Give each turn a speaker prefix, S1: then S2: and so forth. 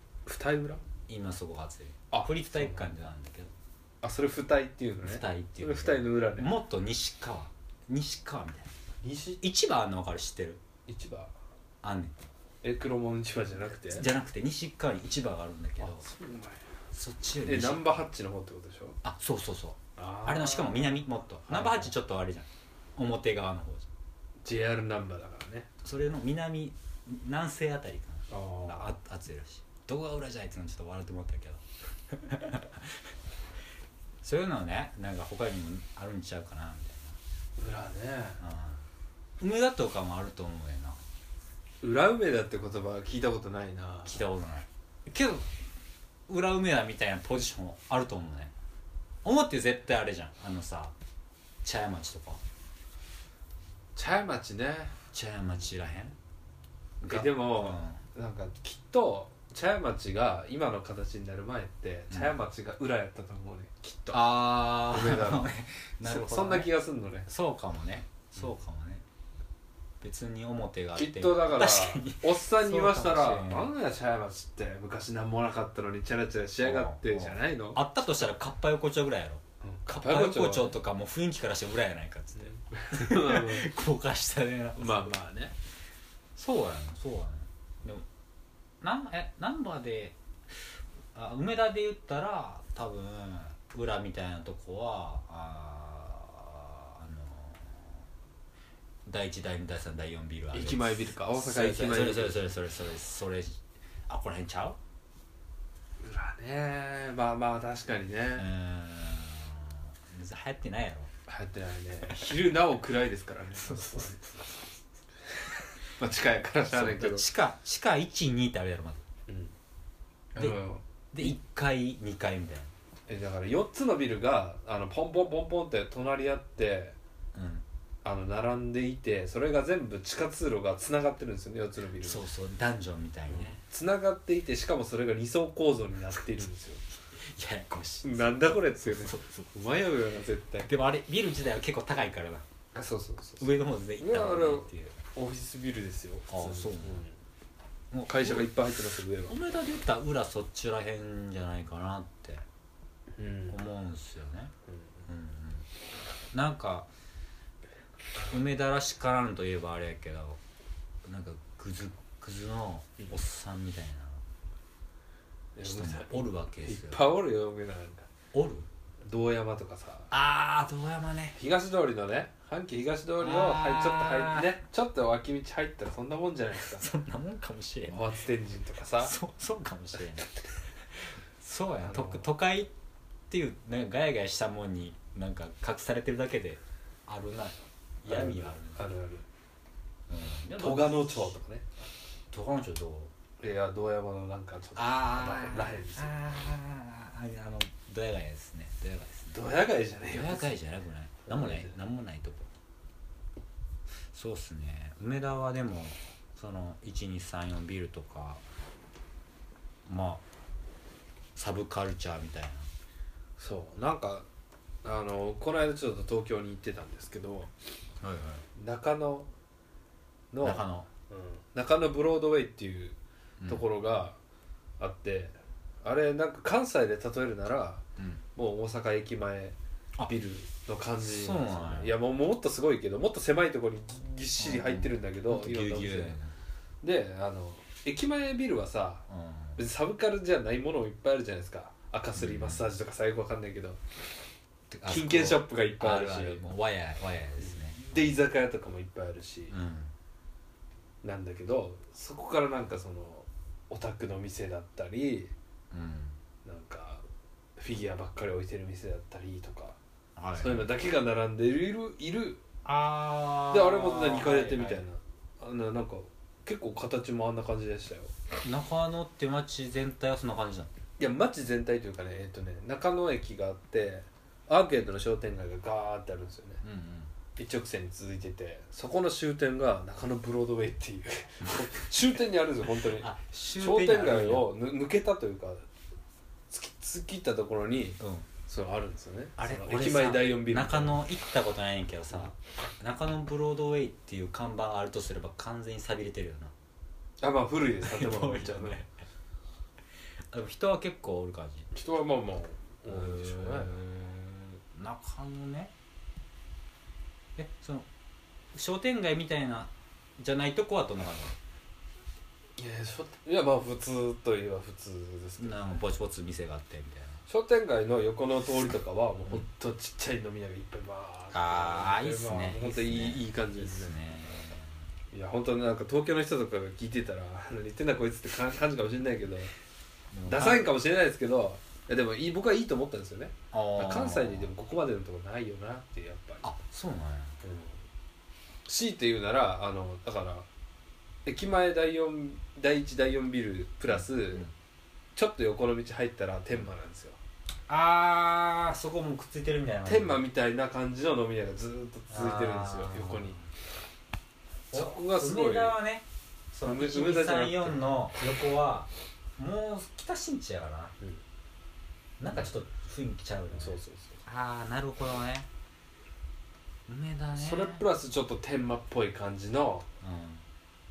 S1: 二重裏
S2: 今すごい発
S1: あ
S2: あ国立体育館でなんだけど
S1: あそれ二重っていうのね
S2: 二重っていう
S1: それ二重の裏ね
S2: もっと西川西川みたいな
S1: 西
S2: 市場あんの分かる知ってる
S1: 市場
S2: あんねん
S1: え黒門市場じゃなくて
S2: じゃなくて西側に市場があるんだけ
S1: あ
S2: ど
S1: そうなんや
S2: そっちより
S1: え
S2: 西
S1: ナンバーハッチの方ってことでしょ
S2: あそうそうそう
S1: あ
S2: あれのしかも南もっと
S1: い
S2: ナンバー8ちょっとあれじゃん表側の方じ
S1: JR ナンバーだからね
S2: ゃんそれの南南西あたりかな
S1: あ
S2: あ熱いらしいどこが裏じゃいってのちょっと笑ってもらったけど そういうのはねなんか他にもあるんちゃうかなみ
S1: 裏ね
S2: たいなうん梅田とかもあると思うよな
S1: 裏梅だって言葉は聞いたことないな
S2: 聞いたことないけど裏梅田みたいなポジションもあると思うね表絶対あれじゃんあのさ茶屋町とか
S1: 茶屋町ね
S2: 茶屋町らへん
S1: え
S2: が
S1: でも、なんかきっと茶屋町が今の形になる前って
S2: うん
S1: 茶屋町が裏やったと思うねきっと
S2: ああ
S1: 梅田の
S2: なるほど、ね、
S1: そそんな気がすんのね
S2: そうかもねそうかもね、別に表があっ
S1: き
S2: て
S1: っとだから
S2: 確かに
S1: おっさんに言わした
S2: そう
S1: ら「
S2: かもしれ
S1: な
S2: ない
S1: んや茶屋町って昔何もなかったのにチャラチャラしやがっ
S2: うん
S1: て」
S2: うん
S1: じゃないの
S2: あったとしたらカッパ横丁ぐらいやろ
S1: うん
S2: カッパ横丁
S1: か
S2: とかもう雰囲気からして裏やないかっ つって
S1: うん
S2: 高架下でな
S1: まあまあね
S2: そうやねそうやねでもなんえナンバーであ梅田で言ったら多分裏みたいなとこはあーあの第1第2第3第4ビルあるやつ
S1: 駅前ビルか大阪駅前ビル
S2: それそれそれそれそれそれそれあこら辺ちゃう
S1: 裏ねまあまあ確かに
S2: うー
S1: ね
S2: ん別に流行ってないやろ
S1: 流行ってないね昼なお暗いですからねまあ、近いからしゃあないけど
S2: 地下地下12ってあるやろまず
S1: うん
S2: で
S1: うん
S2: で1階2階みたい
S1: えだから4つのビルがあのポンポンポンポンって隣り合って
S2: なうん
S1: あの並んでいてそれが全部地下通路がつながってるんですよね4つのビルが
S2: そうそうダンジョンみたいにね
S1: つながっていてしかもそれが二層構造になっているんですよ
S2: ややこしい
S1: なんだこれっつよね
S2: そうそう
S1: 迷うよな絶対
S2: でもあれビル自体は結構高いからな
S1: あそうそうそう
S2: 上の方で行った方がいいっていう
S1: オフィスビルですよ
S2: あそうもう
S1: 会社がいっぱい入ってます上は
S2: おめだで言ったら裏そっちらへんじゃないかなって
S1: うん、
S2: 思うんすよねうんうんなんか梅田らしからんといえばあれやけどなんかグズグズのおっさんみたいな人もおるわけで
S1: いっ
S2: すよ
S1: ぱいおるよ梅田なんか
S2: おる
S1: 堂山とかさ
S2: あー堂山ね
S1: 東通りのね阪急東通りをはいちょっと入
S2: あー
S1: ってねちょっと脇道入ったらそんなもんじゃないですか
S2: そんなもんかもしれん
S1: 大津天神とかさ
S2: そうそうかもしれんそうや
S1: あの
S2: と都会っていうなんかガヤガヤしたもんになんか隠されてるだけであるな闇は
S1: あ
S2: ある
S1: る
S2: な
S1: ある戸賀野町とかね
S2: 戸賀の町どう
S1: いや堂山のなんかちょっと
S2: あ
S1: らへんですよ
S2: あーあのドヤ街ですねドヤ街ですね
S1: ドヤ街じゃねえ
S2: ド
S1: よ
S2: ヤ街じゃなくないなんもないなんもないとこそうっすね梅田はでもその1234ビルとかまあサブカルチャーみたいな
S1: そうなんかあのこの間ちょっと東京に行ってたんですけど
S2: はい
S1: 中野の
S2: 中野
S1: うん中野ブロードウェイっていうところがあって、あれなんか関西で例えるなら
S2: うん
S1: もう大阪駅前
S2: あ
S1: ビルの感じ
S2: そうなんや
S1: いやもうもっとすごいけどもっと狭いところにぎっしり入ってるんだけど、
S2: ぎ
S1: いろん
S2: ゅう
S1: なお
S2: ぎゅう
S1: 店
S2: だよね
S1: であの駅前ビルはさ
S2: うん
S1: 別にサブカルじゃないものもいっぱいあるじゃないですか赤すりマッサージとか最後わかんないけど
S2: てかあそこ
S1: 金券ショップがいっぱいあるし
S2: あるもう和や和やですね
S1: で居酒屋とかもいっぱいあるし
S2: う、ん
S1: なんだけどそこからなんかそのオタクの店だったり
S2: うん
S1: なんかフィギュアばっかり置いてる店だったりとか、
S2: はい
S1: そういうのだけが並んでいるいる
S2: あー
S1: であれも2階建てみたい
S2: は
S1: な、あのなんか結構形もあんな感じでしたよ
S2: いはい中野って街全体はそんな感じなの
S1: いや街全体というかねえっ、とね中野駅があってアーケードの商店街がガーってあるんですよね
S2: うんうん
S1: 一直線に続いててそこの終点が中野ブロードウェイっていう 終点にあるんですよ本当に
S2: あ終
S1: 商店
S2: にある
S1: 街
S2: んや
S1: をぬ抜けたというか突き突き切ったところに
S2: うん
S1: そうあるんですよね
S2: あれ
S1: その
S2: 俺さ
S1: 駅前第4ビル
S2: 中野行ったことないねんけどさ中野ブロードウェイっていう看板あるとすれば完全に錆びれてるよな
S1: あまあ古いです建物
S2: 遠
S1: め
S2: い
S1: っちゃ
S2: よ
S1: ね
S2: ねでも人は結構おる感じ
S1: 人はまあまあ多いでしょうね
S2: へー中野ねえその商店街みたいなじゃないとこはどんな感
S1: いやしょいやまあ普通といえば普通ですけ
S2: じ
S1: ど
S2: なんかぼちぼち店があってみたいな
S1: 商店街の横の通りとかはもうほんとちっちゃい飲み屋がいっぱいバーって
S2: あーいいっすね
S1: まあほんといい
S2: いいっすね
S1: いい感
S2: い
S1: じ
S2: いっ
S1: ですすね
S2: ね
S1: いや本当なんか東京の人とかが聞いてたら「何言ってんだこいつ」って感感じかもしれないけどダサいかもしれないですけどいやでもいい僕はいいと思ったんですよね
S2: あー
S1: 関西にでもここまでのとこないよなってやっぱり
S2: あそうなんや
S1: うん強いて言うならあのだから駅前第4第1第4ビルプラス、
S2: ん
S1: ちょっと横の道入ったら天満なんですよ、
S2: あーそこもくっついてるみたいな
S1: 天満みたいな感じの飲み屋がずーっと続いてるんですよ
S2: あー
S1: 横に
S2: お
S1: そこがすごい
S2: 梅田はねその
S1: 梅梅田じゃなくて
S2: 1234の横はもう北新地やからな、なんかちょっと雰囲気ちゃうよね
S1: そうそう
S2: ああなるほどね梅田ね
S1: そうそれプラスちょっと天満っぽい感じの
S2: うん